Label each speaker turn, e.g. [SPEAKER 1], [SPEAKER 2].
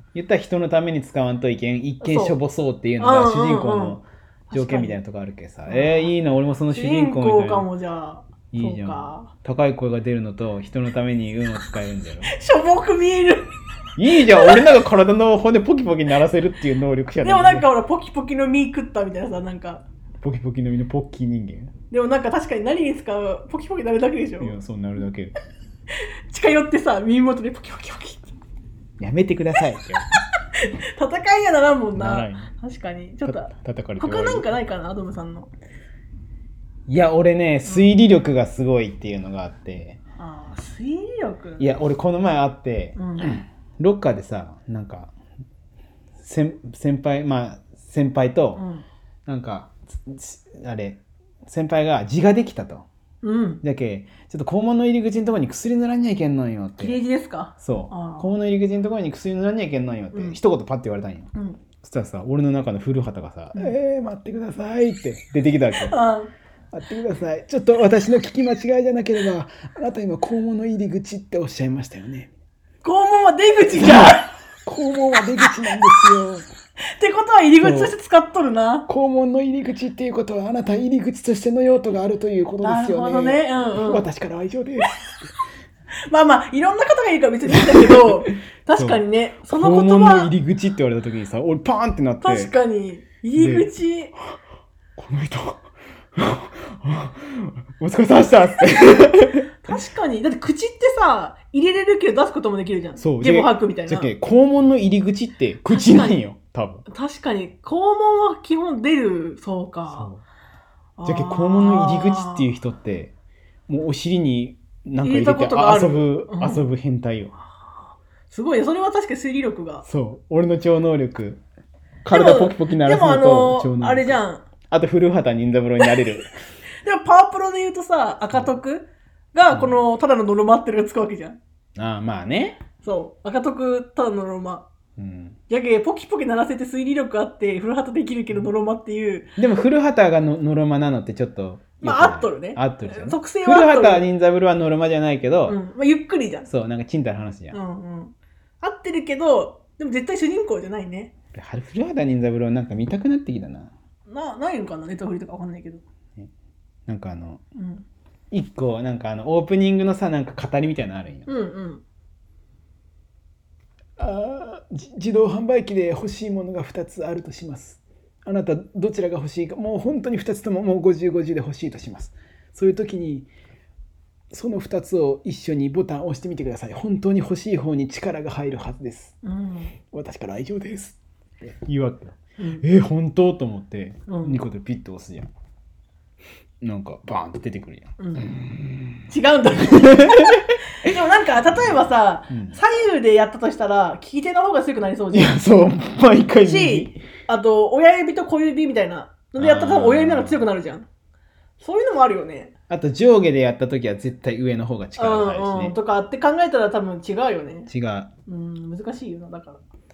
[SPEAKER 1] 言ったら人のために使わんといけん、一見
[SPEAKER 2] そう
[SPEAKER 1] しょぼそうっていうのが
[SPEAKER 2] うん
[SPEAKER 1] 主人公
[SPEAKER 2] うんうん
[SPEAKER 1] の条件みたいなとこあるけどさ。
[SPEAKER 2] 確かに
[SPEAKER 1] えー、いいな、俺もその
[SPEAKER 2] 主
[SPEAKER 1] 主
[SPEAKER 2] 人
[SPEAKER 1] 人公み
[SPEAKER 2] 公
[SPEAKER 1] たい
[SPEAKER 2] か
[SPEAKER 1] な。
[SPEAKER 2] もじゃあ
[SPEAKER 1] いいじ
[SPEAKER 2] そう
[SPEAKER 1] ゃ。
[SPEAKER 2] んか
[SPEAKER 1] 高い声が出るのと、人のために運を使えるんだよ。
[SPEAKER 2] しょぼく見える
[SPEAKER 1] いいじゃん、俺なんか体の骨ポキポキ鳴らせるっていう能力者
[SPEAKER 2] でもなんかほらポキポキの実食ったみたいなさなんか
[SPEAKER 1] ポキポキの身のポッキー人間。
[SPEAKER 2] でもなんか確かに何に使うポキポキなるだけでしょ
[SPEAKER 1] いや、そうなるだけ。
[SPEAKER 2] 近寄ってさ耳元でポキポキポキって
[SPEAKER 1] やめてくださいって。
[SPEAKER 2] 戦いやならんもん な
[SPEAKER 1] ならんよ
[SPEAKER 2] 確かにちょっと
[SPEAKER 1] た叩かれて終
[SPEAKER 2] 他
[SPEAKER 1] わり
[SPEAKER 2] なんかないかなアドムさんの
[SPEAKER 1] いや、俺ね、推理力がすごいっていうのがあって。
[SPEAKER 2] ああ推理力
[SPEAKER 1] いや、俺この前会って、
[SPEAKER 2] うん
[SPEAKER 1] ロッカーでさ、なんか、先先輩、まあ、先輩
[SPEAKER 2] う
[SPEAKER 1] と、
[SPEAKER 2] ん
[SPEAKER 1] なんか、つあれ、先輩が字ができたと。
[SPEAKER 2] うん
[SPEAKER 1] だけ、ちょっと肛門の入り口のところに薬塗らんにゃいけんのんよっ
[SPEAKER 2] 切れ
[SPEAKER 1] て。
[SPEAKER 2] 字ですか
[SPEAKER 1] そう
[SPEAKER 2] あ。ー
[SPEAKER 1] 肛門の入り口のところに薬塗らんにゃいけんのんよって、
[SPEAKER 2] うん
[SPEAKER 1] 一言パッて言われたんよ。
[SPEAKER 2] うん
[SPEAKER 1] そしたらさ、俺の中の古畑がさ、
[SPEAKER 2] うん
[SPEAKER 1] えー、待ってくださいって出てきたわけ。
[SPEAKER 2] あ
[SPEAKER 1] 待ってください。ちょっと私の聞き間違いじゃなければ、あなた今、肛門の入り口っておっしゃいましたよね。
[SPEAKER 2] 肛門は出口か
[SPEAKER 1] 肛門は出口なんですよ。
[SPEAKER 2] ってことは入り口として使っとるな
[SPEAKER 1] 肛門の入り口っていうことは、あなた入り口としての用途があるということで
[SPEAKER 2] な
[SPEAKER 1] す
[SPEAKER 2] る
[SPEAKER 1] よ
[SPEAKER 2] ほ
[SPEAKER 1] ね。
[SPEAKER 2] どねうんうん
[SPEAKER 1] 私からは以上です。
[SPEAKER 2] まあまあいろんな方がいるから別にいいんだ けど確かにねその言葉
[SPEAKER 1] り口って言われた時にさ、俺パーンってなっ
[SPEAKER 2] 確かに入り口、
[SPEAKER 1] この人、 お疲れ様でしたって。
[SPEAKER 2] 確かにだって口ってさ入れれるけど出すこともできるじゃん
[SPEAKER 1] そう
[SPEAKER 2] ゲボ吐くみたい
[SPEAKER 1] じゃ
[SPEAKER 2] な
[SPEAKER 1] っけ、肛門の入り口って口なんよ、多分。
[SPEAKER 2] 確かに肛門は基本出るそうか
[SPEAKER 1] じゃけ肛門の入り口っていう
[SPEAKER 2] う
[SPEAKER 1] 人ってもうお尻に何か
[SPEAKER 2] 入れ
[SPEAKER 1] 入
[SPEAKER 2] た
[SPEAKER 1] れ
[SPEAKER 2] ことがあ
[SPEAKER 1] て
[SPEAKER 2] る
[SPEAKER 1] 遊ぶ、
[SPEAKER 2] うん
[SPEAKER 1] 遊ぶ変態よ
[SPEAKER 2] すごいねそれは確かに推理力が
[SPEAKER 1] そう俺の超能力体ポキポキ鳴
[SPEAKER 2] で
[SPEAKER 1] らす
[SPEAKER 2] もあ
[SPEAKER 1] のと
[SPEAKER 2] の
[SPEAKER 1] 超能力
[SPEAKER 2] あれじゃん
[SPEAKER 1] あと古畑任三郎になれる
[SPEAKER 2] でもパワプロで言うとさ赤徳がこのただのノルマってるがつくわけじゃん
[SPEAKER 1] ああまあね
[SPEAKER 2] そう赤徳ただのノルマ
[SPEAKER 1] うん
[SPEAKER 2] じゃけポキポキ鳴らせて推理力あって古畑できるけどノルマっていう
[SPEAKER 1] でも古畑がのノルマなのってちょっとよくない
[SPEAKER 2] まあ合っとるね
[SPEAKER 1] 合っとるじゃん
[SPEAKER 2] 特性は
[SPEAKER 1] 古
[SPEAKER 2] あっとる
[SPEAKER 1] 畑任三郎はノルマじゃないけど、
[SPEAKER 2] うんまあ、ゆっくりじゃん
[SPEAKER 1] そうなんかちんたら話じゃん、
[SPEAKER 2] うんうん合ってるけどでも絶対主人公じゃないね
[SPEAKER 1] は古畑任三郎なんか見たくなってきたな
[SPEAKER 2] なないのかなネタフリとかわかんないけど、
[SPEAKER 1] なんかあの
[SPEAKER 2] うん、
[SPEAKER 1] 一個なんかあのオープニングのさなんか語りみたいなのあるんよ、
[SPEAKER 2] うんうん
[SPEAKER 1] あーじ自動販売機で欲しいものが2つあるとしますあなたどちらが欲しいかもう本当に2つとももう5050で欲しいとしますそういう時にその2つを一緒にボタンを押してみてください本当に欲しい方に力が入るはずです
[SPEAKER 2] うん
[SPEAKER 1] 私からは以上です言うわけ
[SPEAKER 2] うん
[SPEAKER 1] えー本当と思って
[SPEAKER 2] うん
[SPEAKER 1] ニ個でピッと押すじゃんなんかバーンって出てくるやん
[SPEAKER 2] うん、違 うんだでもなんか例えばさ、
[SPEAKER 1] うん
[SPEAKER 2] 左右でやったとしたら利き手の方が強くなりそうじ
[SPEAKER 1] い
[SPEAKER 2] ゃん
[SPEAKER 1] やそう毎回
[SPEAKER 2] しあと親指と小指みたいなのでやったら多分親指の方が強くなるじゃんそういうのもあるよね
[SPEAKER 1] あと上下でやった時は絶対上の方が力が入るし
[SPEAKER 2] うん
[SPEAKER 1] ね
[SPEAKER 2] うん、とかって考えたら多分違うよね、
[SPEAKER 1] 違う
[SPEAKER 2] うん、難しいよなだから